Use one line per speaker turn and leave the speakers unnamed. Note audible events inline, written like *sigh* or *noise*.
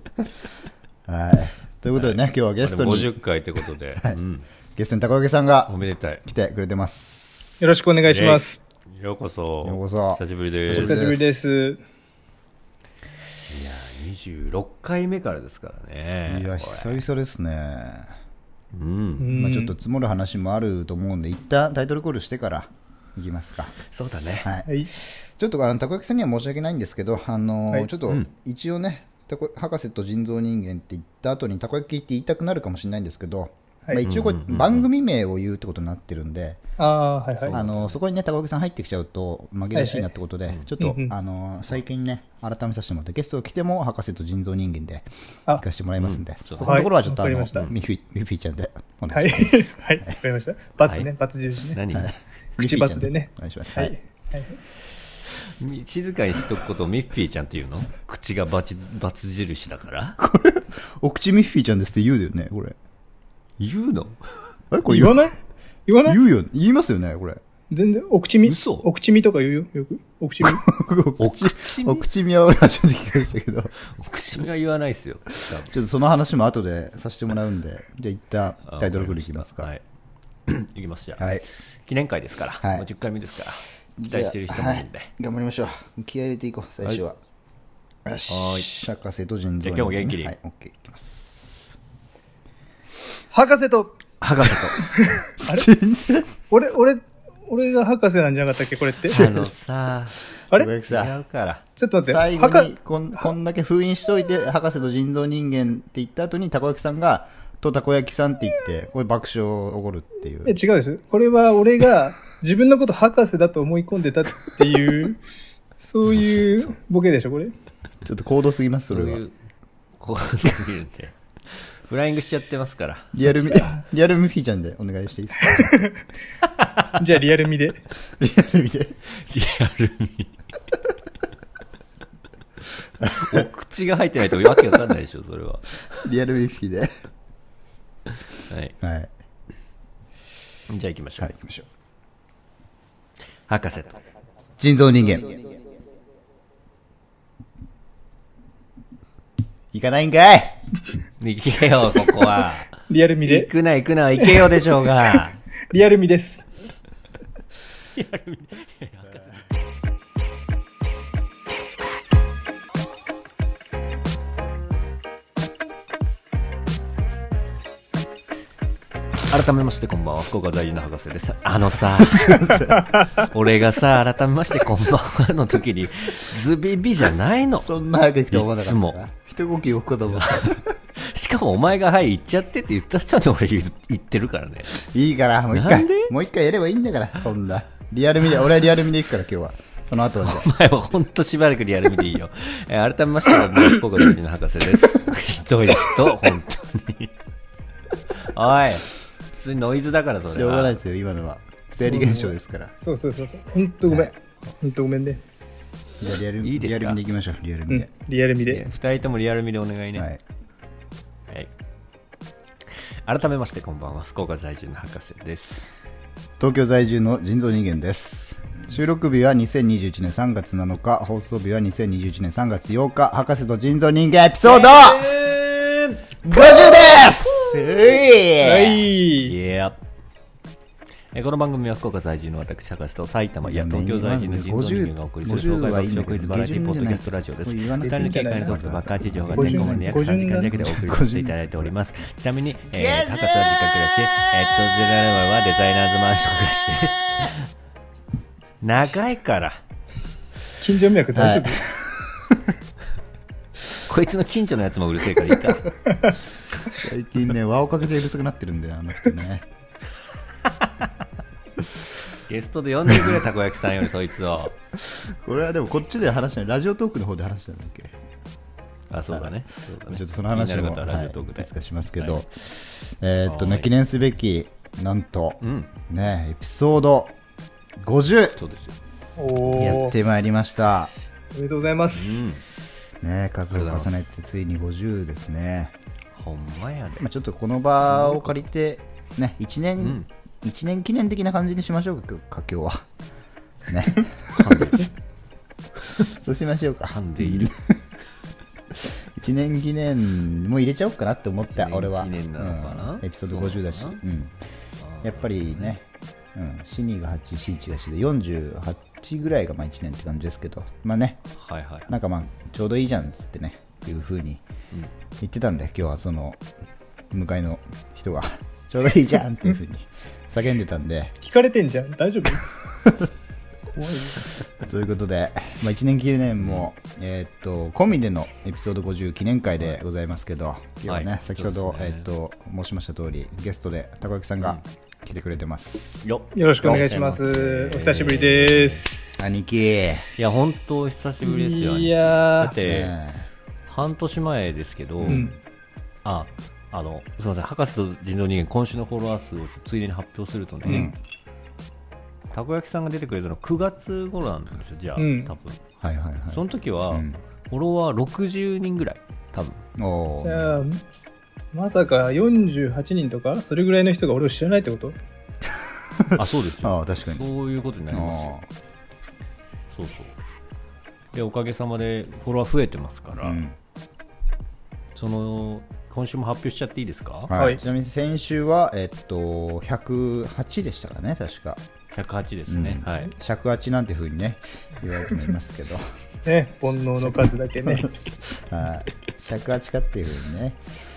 はい。ということでね、今日はゲストに、
50回ってことで、うん。
ゲストに高木さんが
おめでたい。
来てくれてます。
よろしくお願いします。
ようこそ。
ようこそ
久しぶりで
久
す。
久しぶりです。
いや、26回目からですからね。
いや、
こ
久々ですね。
れうん。
うん
まあ、ちょっと積もる話もあると思うんで、一旦タイトルコールしてからいきますか。
そうだね。
はい。
はい。
ちょっとあの、たこ焼きさんには申し訳ないんですけど、あの
はい
ちょっと
うん
一応ね、たこ博士と人造人間って言った後にたこ焼きって言いたくなるかもしれないんですけど、
はい
まあ、一応これ番組名を言うってことになってるんで、
ああ、はいはい。
あのそこにね、高木さん入ってきちゃうと紛らわしいなってことで、
はい。はい
ちょっと、
うんうん。
あの最近ね、改めさせてもらって、ゲストが来ても博士と人造人間で
あ。
行かせてもらいますんで、
うん。
そこのところはちょっとあの、ミッフィーミッフィーちゃんでお願
はいい。
します。*laughs*
はい。わかりました。罰ね。
はい。
罰印ね。
何、
はい。*laughs*
口罰でね。
お願いします。
は
はい。
静かにしとくことをミッフィーちゃんって言うの？口がバツ印だから？
お口ミッフィーちゃんですって言うだよね、これ。
言うの？*laughs*
あれこれ
言わない？*laughs* 言わない？
言うよ、言いますよね、これ。
全然、お口み？
嘘。
お口みとか言うよ、よく？お口み？*laughs*
お口
お口見は俺初めて聞きましたけど、
お口は言わないっすよ。
ちょっとその話も後でさせてもらうんで、じゃあ一旦
あ
タイトルコールいきますか。
わ
はい。*clears throat*
いいきますじゃあ、記念会ですから、
はい。
もう10回目ですから。期待してる人もいるんで、
はい。頑張りましょう。気合い入れていこう、最初は。よし、
はい。
博士と人造
じゃあ今日も元気に。
はい、OK、いきます。
博士と、
博士 *laughs*
全然。
俺、俺、俺が博士なんじゃなかったっけ、これって？
とあのさ
あれ？
違うから
ちょっと待って。
最後
博
にこんこんだけ封印しといて、博士と人造人間って言った後に、たこ焼きさんが、とたこ焼きさんって言って、これ爆笑起こるっていう。
え、違うです。これは俺が自分のこと博士だと思い込んでたっていう、そういうボケでしょ、これ？
ちょっと高度すぎます、それは。
そういうこう見るんでフライングしちゃってますから
リアルミ、*laughs* リアルミフィーちゃんでお願いしていいですか？*laughs*
じゃあリアル味で。
リアルミで。
リアルにお口が入ってないとわけわかんないでしょそれは
リアルミフィーで。
はい
はい。
じゃあ行きましょう、
はい、行きましょう。
博士と
人造人間。行かないんかい
行けよここは *laughs*
リアル味で？
行くな行くな行けよでしょうが *laughs*
リアル味です。
改めましてこんばんは福岡在住の博士ですあのさ *laughs* 俺がさ改めましてこんばんはの時にズビビじゃないの
そんな早く行くと思わなかったな。
いつも
一呼吸置くかと思った。
かもお前が、はい、行っちゃってって言った人に俺言ってるからね。
いいから、もう一回、もう一回やればいいんだから、そんな。リアルミで、俺はリアルミで行くから、今日は。その後は。
お前は本当しばらくリアルミでいいよ。えー、改めまして、福岡大臣の博士です。*laughs* ひどい人、本当に。おい、普通にノイズだから、それは。
しょうがないですよ、今のは。生理現象ですから。
そうそうそうそう。本当ごめん。本当ごめんね。
じゃリアルリアルミでいきましょう、リアル
ミで。
うん、
リアル
ミ
で。
2人ともリアルミでお願いね。
はい
改めましてこんばんは福岡在住の博士です。
東京在住の人造人間です。収録日は2021年3月7日放送日は2021年3月8日博士と人造人間エピソード50です。はい、
はい、
えー、この番組は福岡在住の私、博士と埼玉、いや東京在住の人造人間がお送りする紹介学習クイズバラエティポッドキャストラジオです。二人の警戒に沿った爆発情が全国まで約3時間だけでお送りさせていただいております。ちなみに、えー、博士は自家暮らし、えっと、ゼラルマはデザイナーズマンション暮らしです。長いから。
近所迷惑大丈夫、*laughs*
こいつの近所のやつもうるせえからいた
最近ね輪をかけてうるさくなってるんだよあの人ね
ゲストで呼んでくれたこ焼きさんよりそいつを。
これはでもこっちで話したのラジオトークの方で話したんだっけ？
あそうだね。そうだね。
ちょっとその話も、
はラジオトークで、は
い、いつかしますけど、
はい、
えー、っとね記念すべきなんと、
うん、
ねエピソード50
そうですよ。
やってまいりました。
おめでとうございます、
うん、
ね数を重ねてついに50ですね。
ほんまやで、
まあ、ちょっとこの場を借りてね1年1年記念的な感じにしましょうか、佳境は。*laughs* ね。そうしましょうか。
んでいる。*laughs*
1年記念も入れちゃおうかなって思った、俺は。
記念なのかな、
うん、エピソード50だし。
う,
うん、やっぱりね、うん、が8、死1が死で48ぐらいがまあ1年って感じですけど、まあね、
はいはい、
なんかまあちょうどいいじゃんっつってね、いうふ
うに
言ってたんで、今日はその、向かいの人が。*laughs* ちょうどいいじゃんっていうふうに叫んでたんで。
聞かれてんじゃん。大丈夫？*laughs* 怖い
ということで、まあ、1年記念も、えー、っと込みでのエピソード50記念会でございますけど、はい、今日はね、
はい、
先ほど、
ね、
えー、っと申しました通りゲストでたこ焼きさんが来てくれてます、
うん、
よろしくお願いします。お久しぶりです、えー、
兄貴。
いや本当お久しぶりですよ。
いやだ
って、半年前ですけど、
うん、
ああのすみません博士と人造人間今週のフォロワー数をついでに発表するとね、
うん、
たこ焼きさんが出てくれたの9月頃なんですよじゃあ、
うん、
多分。
はいはいはい。
その時は、
うん、
フォロワー60人ぐらい多分。
じゃあまさか48人とかそれぐらいの人が俺を知らないってこと？*laughs*
あそうですよ。
あ確かに。
そういうことになりますよ。そうそう。でおかげさまでフォロワー増えてますから、その今週も発表しちゃっていいですか、
はい、
はい、
ちなみに先週は、えっと、108でしたかね、確か。
108ですね、
うん、
はい。
108なんてふうにね、言われてもいますけど。*laughs*
ね、煩悩の数だけね。*laughs*
はい。108かっていうふうにね、